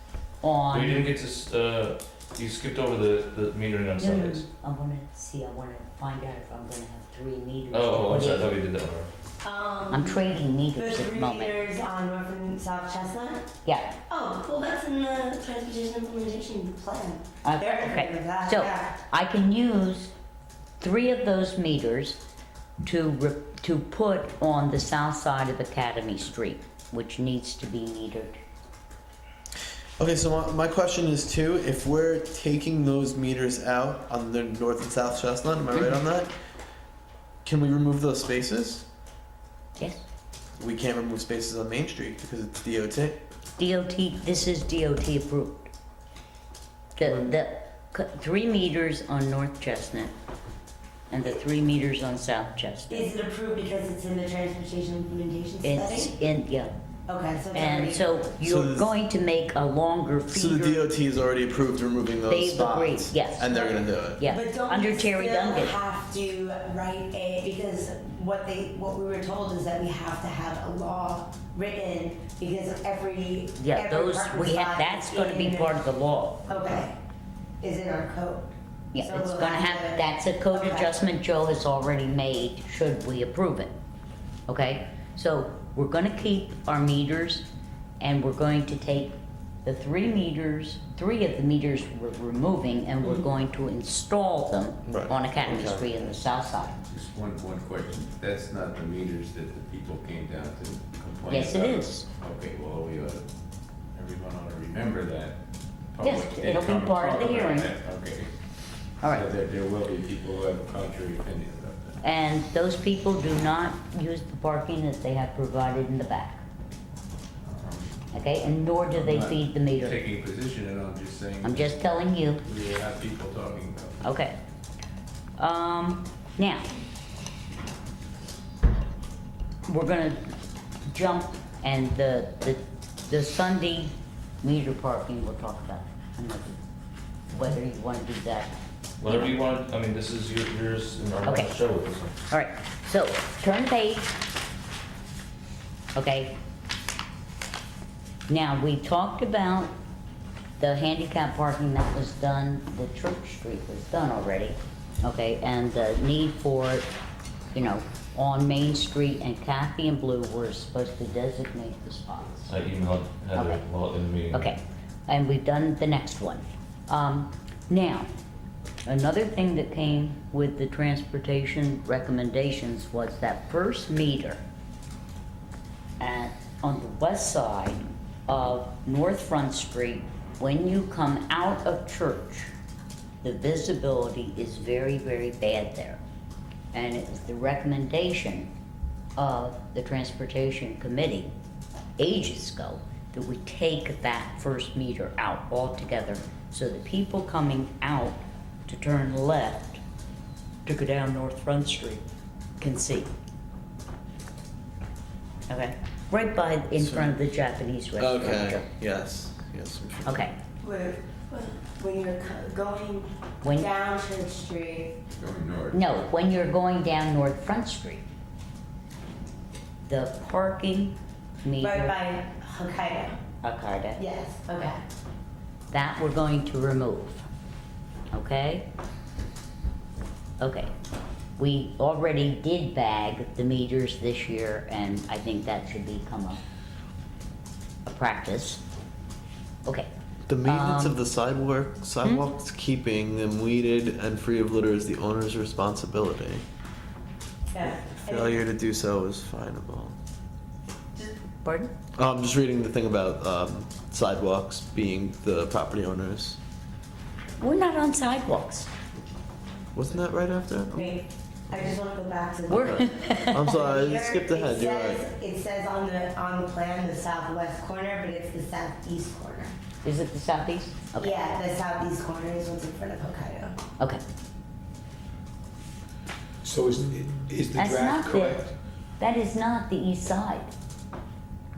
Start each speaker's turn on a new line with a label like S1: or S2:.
S1: on?
S2: we Oh, didn't get to, s- uh, you skipped over the, the metering on
S1: No, no, no,
S2: Sundays.
S1: I wanna see, I wanna find out if I'm gonna have three meters.
S2: Oh, I'm sorry, I thought we did that one.
S1: I'm
S3: Um,
S1: trading
S3: the
S1: meters at the
S3: three
S1: moment.
S3: meters on North and South Chestnut?
S1: Yeah,
S3: Oh, well, that's in the transportation implementation plan.
S1: Uh,
S3: They're
S1: okay.
S3: agreeing with that,
S1: So-
S3: yeah.
S1: I can use three of those meters to, re- to put on the south side of Academy Street, which needs to be metered.
S4: Okay, so my, my question is too: if we're taking those meters out on the north and south Chestnut, am I right
S1: Mm-hmm.
S4: on that? Can we remove those spaces?
S1: Yes?
S4: We can't remove spaces on Main Street because it's DOT.
S1: DOT, this is DOT approved. The, the c- three meters on North Chestnut and the three meters on South Chestnut.
S3: Is it approved because it's in the transportation implementation
S1: It's
S3: study?
S1: in, yeah,
S3: Okay, so it's
S1: and
S3: already.
S1: so you're
S4: this-
S1: going to make a longer
S4: So the
S1: feeder.
S4: DOT has already approved removing those
S1: They've
S4: spots,
S1: agreed, yes.
S4: and they're gonna do it.
S1: Yeah,
S3: But don't
S1: under
S3: we
S1: Terry
S3: still
S1: Duncan.
S3: have to write a, because what they, what we were told is that we have to have a law written because every,
S1: Yeah,
S3: every
S1: those,
S3: parking
S1: we have,
S3: spot
S1: that's gonna be
S3: in-
S1: part of the law.
S3: Okay, is in our code. So
S1: Yeah, it's
S3: we'll
S1: gonna
S3: have
S1: have,
S3: to-
S1: that's a code
S3: Okay.
S1: adjustment Joe has already made, should we approve it. Okay, so we're gonna keep our meters and we're going to take the three meters, three of the meters we're removing and
S3: Mm-hmm.
S1: we're going to install
S4: Right,
S1: them on Academy
S4: okay.
S1: Street in the south side.
S5: Just one, one question. That's not the meters that the people came down to complain about?
S1: Yes, it is.
S5: Okay, well, we ought to, everyone ought to remember that.
S1: Yes,
S5: Public did
S1: it'll be
S5: come and
S1: part of
S5: talk
S1: the
S5: about
S1: hearing.
S5: that. Okay.
S1: All right.
S5: So there, there will be people who have contrary opinions about that.
S1: And those people do not use the parking that they have provided in the back,
S5: Um,
S1: okay? And nor do they
S5: I'm not
S1: feed the meter.
S5: Taking a position, and I'm just saying,
S1: I'm just telling you.
S5: we will have people talking about
S1: Okay. Um, now. We're gonna jump and the, the, the Sunday meter parking, we'll talk about another, whether you wanna do that.
S2: Whatever you want, I mean, this is your- yours, and I'm
S1: Okay.
S2: gonna show it, so.
S1: Alright, so turn the page. Okay. Now, we talked about the handicap parking that was done, the Church Street was done already. Okay, and the need for, it, you know, on Main Street and Kathy and Blue were supposed to designate the spots.
S2: I emailed Heather
S1: Okay.
S2: while in the meeting.
S1: Okay, and we've done the next one. Um, now, another thing that came with the transportation recommendations was that first meter at, on the west side of North Front Street, when you come out of church, the visibility is very, very bad there. And it was the recommendation of the Transportation Committee ages ago that we take that first meter out altogether so that people coming out to turn left to go down North Front Street can see. Okay, right by, in front of the Japanese restaurant.
S4: Okay. Yes. Yes. I'm sure.
S1: Okay,
S3: Where, when you're co- going
S1: When-
S3: down Church Street,
S5: going north.
S1: no, when you're going down North Front Street, the parking
S3: right
S1: meter,
S3: by Hokkaido.
S1: Akata,
S3: Yes, okay.
S1: That we're going to remove, okay? Okay, we already did bag the meters this year, and I think that should become a, a practice. Okay,
S4: The
S1: Um,
S4: maintenance
S1: hmm?
S4: of the sidewalk sidewalks, keeping them weeded and free of litter, is the owner's responsibility.
S3: Yeah. And
S4: Failure to do so is finable.
S3: just-
S1: pardon?
S4: Oh, I'm just reading the thing about um, sidewalks being the property owners.
S1: We're not on sidewalks.
S4: Wasn't that right after?
S3: Wait, I just wanna go back to. the-
S1: We're.
S4: I'm sorry, I
S3: Here
S4: skipped ahead.
S3: it
S4: You're
S3: says-
S4: right.
S3: It says on the, on the plan, the southwest corner, but it's the southeast corner.
S1: Is it the southeast? Okay.
S3: Yeah, the southeast corner is what's in front of Hokkaido.
S1: Okay,
S6: So is, is the
S1: that's
S6: draft
S1: not the,
S6: correct?
S1: that is not the east side.